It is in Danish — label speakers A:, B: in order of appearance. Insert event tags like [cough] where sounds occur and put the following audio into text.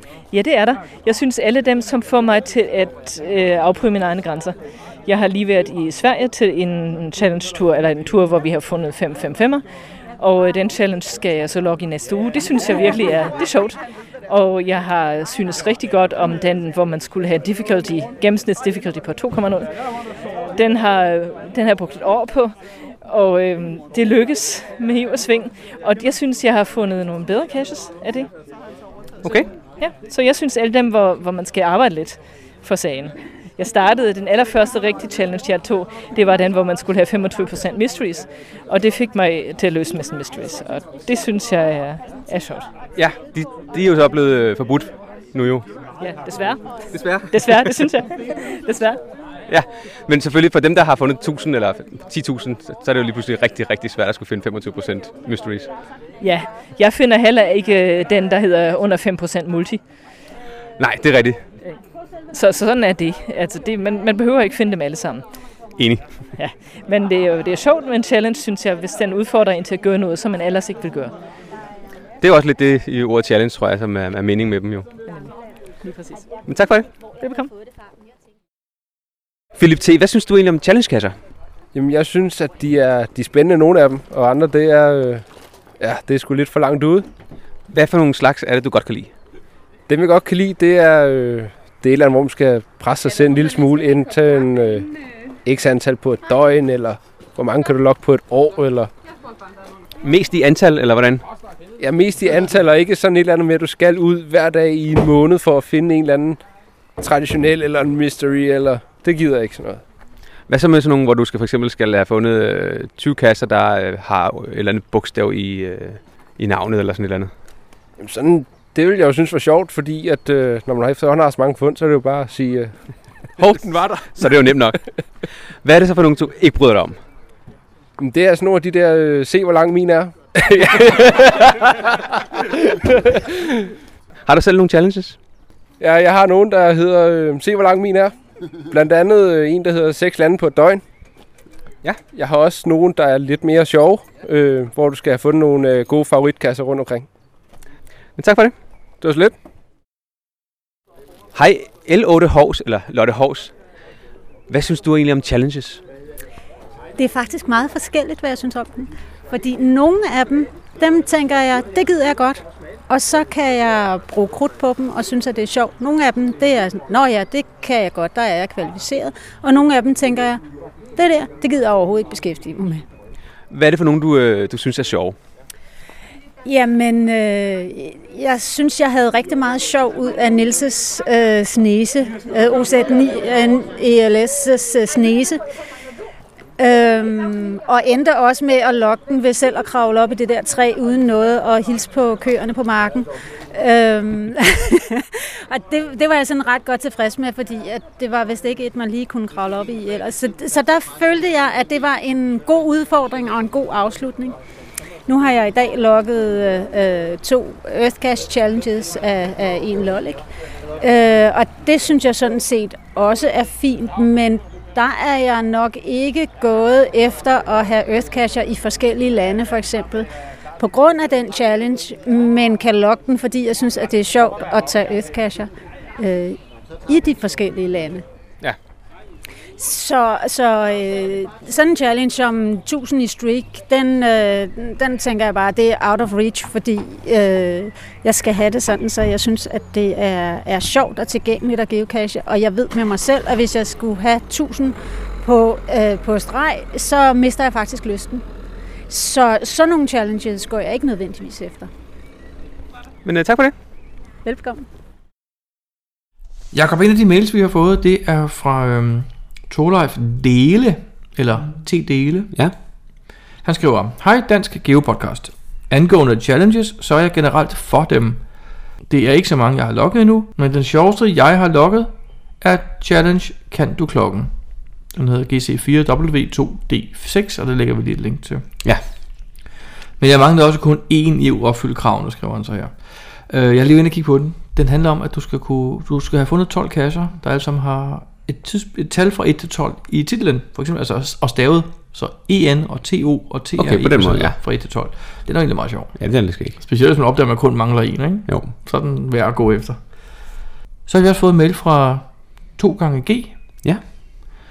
A: Ja, det er der. Jeg synes, alle dem, som får mig til at øh, afprøve mine egne grænser. Jeg har lige været i Sverige til en challenge-tur, eller en tur, hvor vi har fundet 555'er. Og øh, den challenge skal jeg så logge i næste uge. Det synes jeg virkelig er, det er sjovt. Og jeg har synes rigtig godt om den, hvor man skulle have difficulty, gennemsnits difficulty på 2,0. Den har, den har jeg brugt et år på, og øh, det lykkes med hiv og sving. Og jeg synes, jeg har fundet nogle bedre caches af det.
B: Okay.
A: Altså, Ja, så jeg synes alle dem, hvor, hvor man skal arbejde lidt for sagen. Jeg startede den allerførste rigtige challenge, jeg tog, det var den, hvor man skulle have 25% mysteries. Og det fik mig til at løse massen mysteries, og det synes jeg er, er sjovt.
B: Ja, de, de er jo så blevet øh, forbudt nu jo.
A: Ja, desværre.
B: Desværre.
A: Desværre, det synes jeg. Desværre.
B: Ja, men selvfølgelig for dem, der har fundet 1000 eller 10.000, så er det jo lige pludselig rigtig, rigtig svært at skulle finde 25% mysteries.
A: Ja, jeg finder heller ikke øh, den, der hedder under 5% multi.
B: Nej, det er rigtigt.
A: Så, så sådan er det. Altså det man, man behøver ikke finde dem alle sammen.
B: Enig.
A: Ja. Men det er jo det er sjovt med en challenge, synes jeg, hvis den udfordrer en til at gøre noget, som man ellers ikke vil gøre.
B: Det er jo også lidt det i ordet challenge, tror jeg, som er, er mening med dem jo.
A: Lige præcis.
B: Men tak for det.
A: Velbekomme.
B: Philip T., hvad synes du egentlig om challenge-kasser?
C: Jamen, jeg synes, at de er, de er spændende, nogle af dem, og andre, det er, øh, ja, det er sgu lidt for langt ude.
B: Hvad for nogle slags er det, du godt kan lide?
C: Dem, jeg godt kan lide, det er, øh, det er et eller andet, hvor man skal presse sig selv en lille smule ind til en øh, x antal på et døgn, eller hvor mange kan du lokke på et år, eller
B: Mest i antal, eller hvordan?
C: ja, mest i antal, og ikke sådan et eller andet med, at du skal ud hver dag i en måned for at finde en eller anden traditionel, eller en mystery, eller det gider jeg ikke sådan noget.
B: Hvad så med sådan nogle, hvor du skal for eksempel skal have fundet øh, 20 kasser, der øh, har et eller andet bogstav i, øh, i navnet, eller sådan et eller andet?
C: Jamen sådan, det ville jeg jo synes var sjovt, fordi at, øh, når man har efterhånden har så mange fund, så er det jo bare at sige, øh,
B: Hov, den var der. Så det er jo nemt nok. Hvad er det så for nogle, du ikke bryder dig om?
C: "Men det er sådan nogle af de der, øh, se hvor lang min er.
B: [laughs] Har du selv nogle challenges?
C: Ja, jeg har nogen, der hedder, øh, se hvor lang min er. Blandt andet øh, en, der hedder seks lande på et døgn.
B: Ja.
C: Jeg har også nogen, der er lidt mere sjove, øh, hvor du skal have fundet nogle øh, gode favoritkasser rundt omkring.
B: Men tak for det.
C: Det var så lidt.
B: Hej, L8 Hovs, eller Lotte Hovs. Hvad synes du egentlig om challenges?
D: Det er faktisk meget forskelligt, hvad jeg synes om dem. Fordi nogle af dem, dem tænker jeg, det gider jeg godt. Og så kan jeg bruge krudt på dem og synes, at det er sjovt. Nogle af dem, det er sådan, nå ja, det kan jeg godt, der er jeg kvalificeret. Og nogle af dem tænker jeg, det der, det gider jeg overhovedet ikke beskæftige mig med.
B: Hvad er det for nogen, du, øh, du synes er sjove?
D: Jamen, øh, jeg synes, jeg havde rigtig meget sjov ud af Nilses øh, snese, øh, OZ9 øh, ELS' øh, snese. Øhm, og endte også med at lokke den ved selv at kravle op i det der træ uden noget og hilse på køerne på marken. Øhm, [laughs] og det, det var jeg sådan ret godt tilfreds med, fordi at det var vist ikke et, man lige kunne kravle op i ellers. Så, så der følte jeg, at det var en god udfordring og en god afslutning. Nu har jeg i dag lukket øh, øh, to Earthcast Challenges af, af en lolik. Øh, og det synes jeg sådan set også er fint, men der er jeg nok ikke gået efter at have Earthcatcher i forskellige lande for eksempel. På grund af den challenge, men kan lokke den, fordi jeg synes, at det er sjovt at tage Earthcatcher øh, i de forskellige lande.
B: Ja.
D: Så, så øh, sådan en challenge som 1000 i streak, den, øh, den tænker jeg bare, det er out of reach, fordi øh, jeg skal have det sådan, så jeg synes, at det er, er sjovt og tilgængeligt at geocache, og jeg ved med mig selv, at hvis jeg skulle have 1000 på, øh, på streg, så mister jeg faktisk lysten. Så sådan nogle challenges går jeg ikke nødvendigvis efter.
B: Men øh, tak for det.
D: Velkommen.
E: Jakob, en af de mails, vi har fået, det er fra øhm, Tolife Dele, eller T-Dele.
B: Ja.
E: Han skriver, Hej Dansk Geopodcast. Angående challenges, så er jeg generelt for dem. Det er ikke så mange, jeg har lukket endnu, men den sjoveste, jeg har lukket, er Challenge Kan Du Klokken. Den hedder GC4W2D6, og det lægger vi lige et link til.
B: Ja.
E: Men jeg mangler også kun én i at opfylde kravene, skriver han så her. Øh, jeg er lige inde og kigge på den. Den handler om, at du skal, kunne, du skal have fundet 12 kasser, der alle sammen har et, tids, et tal fra 1 til 12 i titlen. For eksempel altså, og stavet. Så EN og TO og E. TR
B: Okay, på den måde, ja.
E: fra 1 til 12. Det er nok egentlig meget sjovt.
B: Ja, det er lidt skægt.
E: Specielt hvis man opdager, at man kun mangler en, ikke?
B: Jo.
E: Så er den værd at gå efter. Så har vi også fået en mail fra 2 gange G.
B: Ja.